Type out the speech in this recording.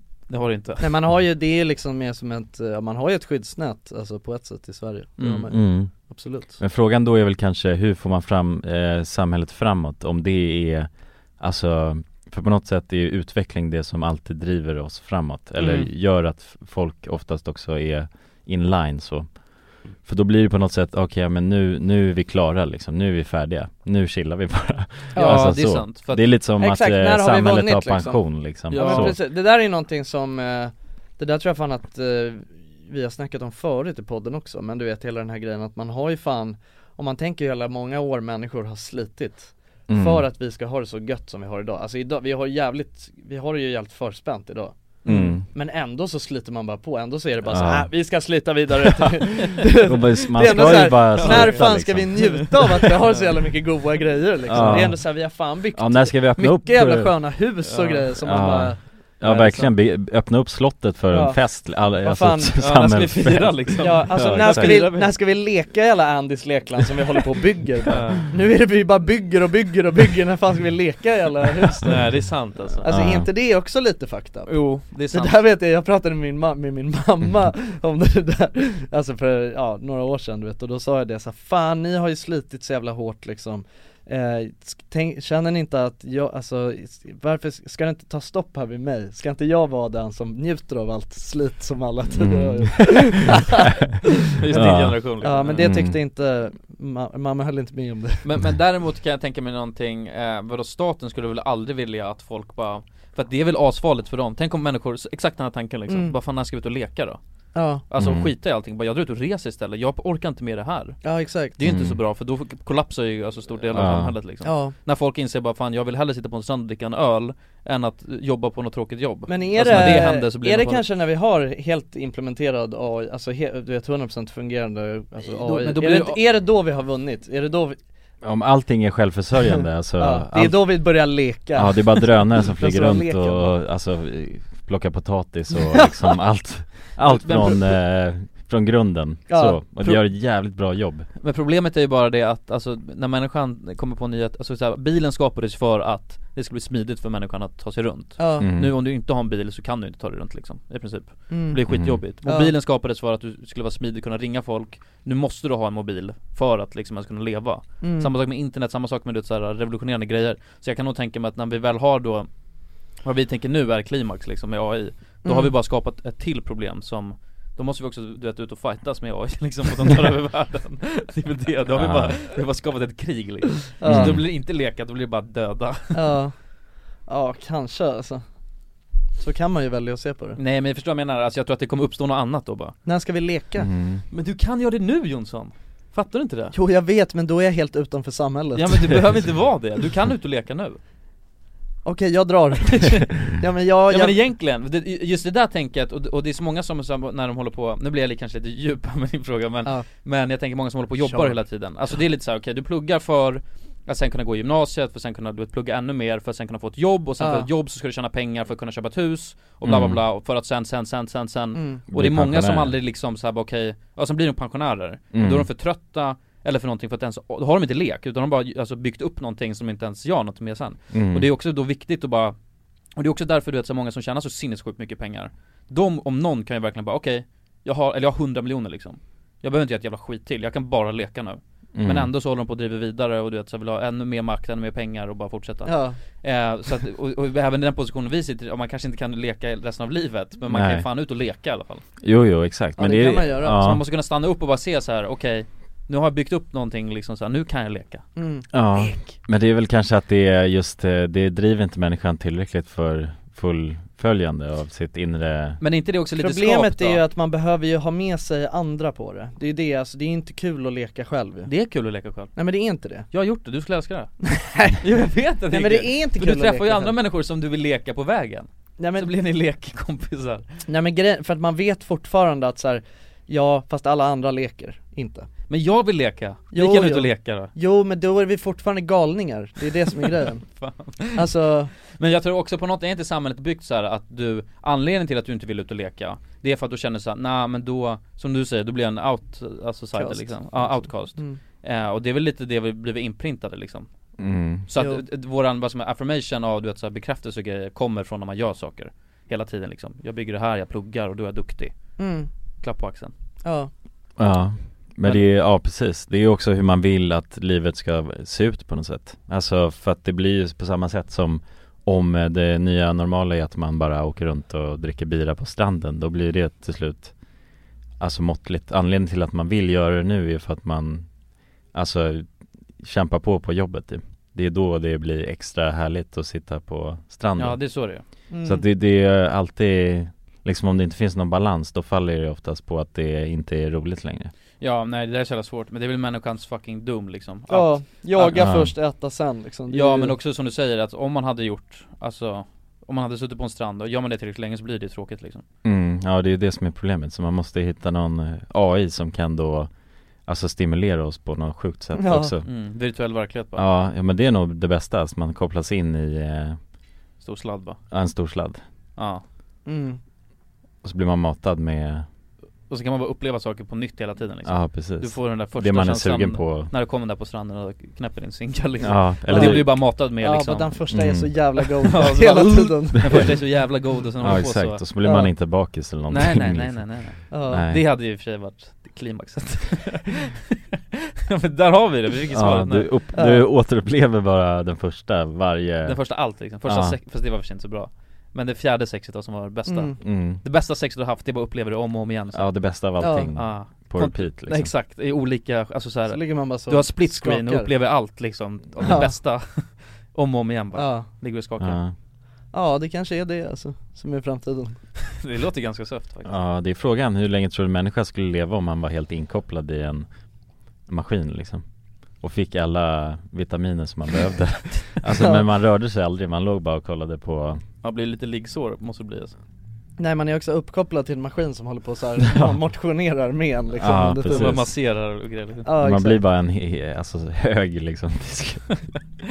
det har det inte nej man har ju, det är liksom mer som ett, ja, man har ju ett skyddsnät alltså på ett sätt i Sverige Det har Mm, man ju. Mm. Absolut Men frågan då är väl kanske hur får man fram eh, samhället framåt om det är Alltså för på något sätt är ju utveckling det som alltid driver oss framåt eller Mm. gör att f- folk oftast också är in line så För då blir det på något sätt, okej men nu, nu är vi klara liksom, nu är vi färdiga, nu chillar vi bara Ja det Alltså, är så. sant, för att, Det är lite som Exakt, när att har eh, vi samhället vunnit, har liksom? pension liksom, Ja. Ja, men så precis, det där är ju någonting som, eh, det där tror jag fan att eh, vi har snackat om förut i podden också, men du vet hela den här grejen att man har ju fan, om man tänker hur jävla många år människor har slitit Mm. för att vi ska ha det så gött som vi har idag, alltså idag, vi har jävligt, vi har det ju jävligt förspänt idag mm. men ändå så sliter man bara på, ändå så är det bara Ja. så här, "Äh, vi ska slita vidare Och bara- Man Det är ändå så ska här, ju bara sluta, När fan ska vi liksom. njuta av att vi har så jävla mycket goda grejer liksom? Ja. Det är ändå så här, vi har fan byggt Ja när ska vi öppna mycket upp? eh, jävla sköna hus och grejer som man Ja. bara Ja verkligen, Be- öppna upp slottet för liksom. Ja. en fest, all, alltså fan. ett ja, när ska vi samhällsfest fira liksom? Ja, alltså Ja, när, ska exakt. vi, när ska vi leka i alla Andys lekland som vi håller på och bygger? Ja. Nu är det vi bara bygger och bygger och bygger, när fan ska vi leka i alla hus? då? Nej det är sant alltså Alltså är Ja. inte det också lite fucked up? Jo, det är Det sant där vet jag, jag pratade med min, ma- med min mamma om det där, alltså för ja, några år sedan du vet, och då sa jag det så här, fan ni har ju slitit så jävla hårt liksom eh, sk- tänk, Känner ni inte att jag, alltså s- varför s- ska det inte ta stopp här vid mig? Ska inte jag vara den som njuter av allt slit som alla tidigare har Mm. gjort? Just din Ja. generation liksom. Ja men det Mm. tyckte inte, ma- mamma höll inte med om det men, men däremot kan jag tänka mig någonting, eh, vadå staten skulle väl aldrig vilja att folk bara För att det är väl asfarligt för dem, tänk om människor, exakt den här tanken liksom, Mm. bara fan när ska vi ut och leka då? Ja, Alltså Mm. skita i allting, bara jag drar ut och reser istället, jag orkar inte med det här ja exakt Det är ju inte Mm. så bra för då kollapsar ju alltså stor del av Ja. samhället liksom Ja, När folk inser bara fan jag vill hellre sitta på en strand och dricka en öl än att jobba på något tråkigt jobb men är alltså, det, när det händer så blir är det något- kanske när vi har helt implementerad AI, alltså he, du vet 100% fungerande alltså Då- AI, men då är, blir det, det- är det då vi har vunnit? Är det då vi, Om allting är självförsörjande alltså, liksom? ja, det är allt, då vi börjar leka ja det är bara drönare som flyger Alltså, runt leken. och alltså, eh, plockar potatis och liksom allt, allt Men- från, eh, från grunden Ja. så, och det gör ett jävligt bra jobb Men problemet är ju bara det att alltså, när människan kommer på nya, alltså så här, bilen skapades för att det ska bli smidigt för människan att ta sig runt Ja, Mm. Nu om du inte har en bil så kan du inte ta dig runt liksom, i princip Det mm. blir skitjobbigt Mm. Mobilen skapades för att du skulle vara smidig, kunna ringa folk Nu måste du ha en mobil för att liksom ens kunna leva Mm. Samma sak med internet, samma sak med du vet, så här, revolutionerande grejer Så jag kan nog tänka mig att när vi väl har då Vad vi tänker nu är klimax liksom med AI Då har Mm. vi bara skapat ett till problem som då måste vi också du vet ut och fightas med AI liksom och de tar över världen Det är väl det, då har vi Ja. bara, vi har bara skapat ett krig liksom ja, Så då blir det inte leka, då blir det bara döda ja, ja kanske alltså Så kan man ju välja att se på det Nej men jag förstår vad jag menar, alltså jag tror att det kommer uppstå något annat då bara När ska vi leka? mm. Men du kan göra det nu Jonsson! Fattar du inte det? Jo jag vet men då är jag helt utanför samhället Ja men du behöver inte vara det, du kan ut och leka nu Okej jag drar Ja men jag, Ja jag men egentligen, det- just det där tänket och, och det är så många som, som när de håller på, nu blir jag kanske lite djup här med din fråga men, Ja. men jag tänker många som håller på och jobbar Kör. hela tiden Alltså det är lite så här: okej du pluggar för att sen kunna gå i gymnasiet, för att sen kunna du vet, plugga ännu mer, för att sen kunna få ett jobb och sen Ja. för ett jobb så ska du tjäna pengar för att kunna köpa ett hus och bla bla Mm. bla och för att sen, sen, sen, sen, sen mm. Och det är Bli många som pensionär. aldrig liksom såhär bara okej, ja som blir de pensionärer Mm. Då är de för trötta eller för någonting för att ens, då har de inte lek utan de har bara alltså, byggt upp någonting som inte ens gör något med sen Mm. och det är också då viktigt att bara Och det är också därför du vet så många som tjänar så sinnessjukt mycket pengar De om någon kan ju verkligen bara okej Jag har, eller jag har 100 miljoner liksom Jag behöver inte göra ett jävla skit till, jag kan bara leka nu Mm. Men ändå så håller de på och driver vidare och du vet så vill ha ännu mer makt, ännu mer pengar och bara fortsätta Ja, Eh, så att, och, och även i den positionen vi sitter i, ja, man kanske inte kan leka resten av livet Men man Nej. kan ju fan ut och leka i alla fall Jo jo exakt Ja, men det det, kan man göra. Så ja, man måste kunna stanna upp och bara se så här: okej Nu har jag byggt upp någonting liksom så här, nu kan jag leka mm. ja. Men det är väl kanske att det är just, eh, det driver inte människan tillräckligt för fullföljande av sitt inre Men är inte det också lite Problemet skapt, är ju då? att man behöver ju ha med sig andra på det Det är ju det, alltså det är inte kul att leka själv ju. Det är kul att leka själv Nej men det är inte det Jag har gjort det, du skulle älska det Jo jag vet att det Nej men det är inte kul För du att leka träffar ju andra själv. människor som du vill leka på vägen Nej Men så men, blir ni lekkompisar nej, men grejen, för att man vet fortfarande att så här, ja fast alla andra leker inte Men jag vill leka, vi Jo, kan ut jo. och leka då Jo men då är vi fortfarande galningar, det är det som är grejen Alltså, Men jag tror också på något, är inte samhället byggt så här att du, anledningen till att du inte vill ut och leka Det är för att du känner såhär, nej men då, som du säger, då blir jag en out, alltså sider Cast. liksom, ja outcast mm. eh, Och det är väl lite det vi blivit inprintade liksom mm. Så att Jo. eh, våran, vad som är affirmation av du vet så här, bekräftelse och grejer kommer från när man gör saker Hela tiden liksom, jag bygger det här, jag pluggar och då är jag duktig Mm. Klapp på axeln ja, Ja, men det är, ja precis. Det är ju också hur man vill att livet ska se ut på något sätt. Alltså för att det blir ju på samma sätt som om eh, det nya normala är att man bara åker runt och dricker bira på stranden, då blir det till slut alltså måttligt. Anledningen till att man vill göra det nu är för att man alltså kämpar på på jobbet. typ. Det är då det blir extra härligt att sitta på stranden. Ja det är så det är mm. Så att det, det är alltid, liksom om det inte finns någon balans, då faller det oftast på att det inte är roligt längre. Ja nej det där är så jävla svårt, men det är väl människans fucking dum liksom Att- Ja, jaga Ja. först, äta sen liksom Det är Ja ju- men också som du säger att om man hade gjort, alltså om man hade suttit på en strand och gör man det tillräckligt länge så blir det tråkigt liksom Mm, ja det är det som är problemet, så man måste hitta någon eh, AI som kan då Alltså stimulera oss på något sjukt sätt Ja. också mm. Virtuell verklighet bara, ja, ja men det är nog det bästa, att man kopplas in i eh, stor sladd bara en stor sladd Ja mm. Och så blir man matad med, Och så kan man bara uppleva saker på nytt hela tiden liksom. ja Du precis får den där första Det man är känslan sugen på När du kommer där på stranden och knäpper din sinka liksom Ja, Eller eller det du, blir bara matad med Ja liksom men den första är Mm. så jävla god Ja, så hela bara- tiden Den första är så jävla god och sen håller ja du på exakt, så och så blir Ja. man inte bakis eller någonting nej, nej nej liksom. nej nej nej ja. Nej. Det hade ju i och för sig varit klimaxet Ja, men där har vi det, vi fick ju Ja, svaret du, nu upp, du återupplever bara den första varje Den första allt liksom, första Ja. sex, fast det var för sig inte så bra Men det fjärde sexet då som var det bästa Mm. mm. Det bästa sexet du har haft, det är bara att uppleva det om och om igen så. Ja det bästa av Ja. allting, Ja. på repeat liksom Nej, exakt, i olika, alltså så här, Så ligger man bara så Du har split screen skakar. och upplever allt liksom, av det Ja. bästa Om och om igen bara, ja. ligger och skakar ja. ja, det kanske är det alltså, som är framtiden Det låter ganska söft faktiskt Ja, det är frågan. Hur länge tror du en människa skulle leva om han var helt inkopplad i en maskin liksom? Och fick alla vitaminer som man behövde. Alltså men man rörde sig aldrig, man låg bara och kollade på Man blir lite liggsår, måste det bli alltså. Nej man är också uppkopplad till en maskin som håller på så här, man motionerar med en liksom Ja, under precis. tiden. Man masserar och grejer liksom. ja, Man exakt. blir bara en he- alltså, hög liksom till slut.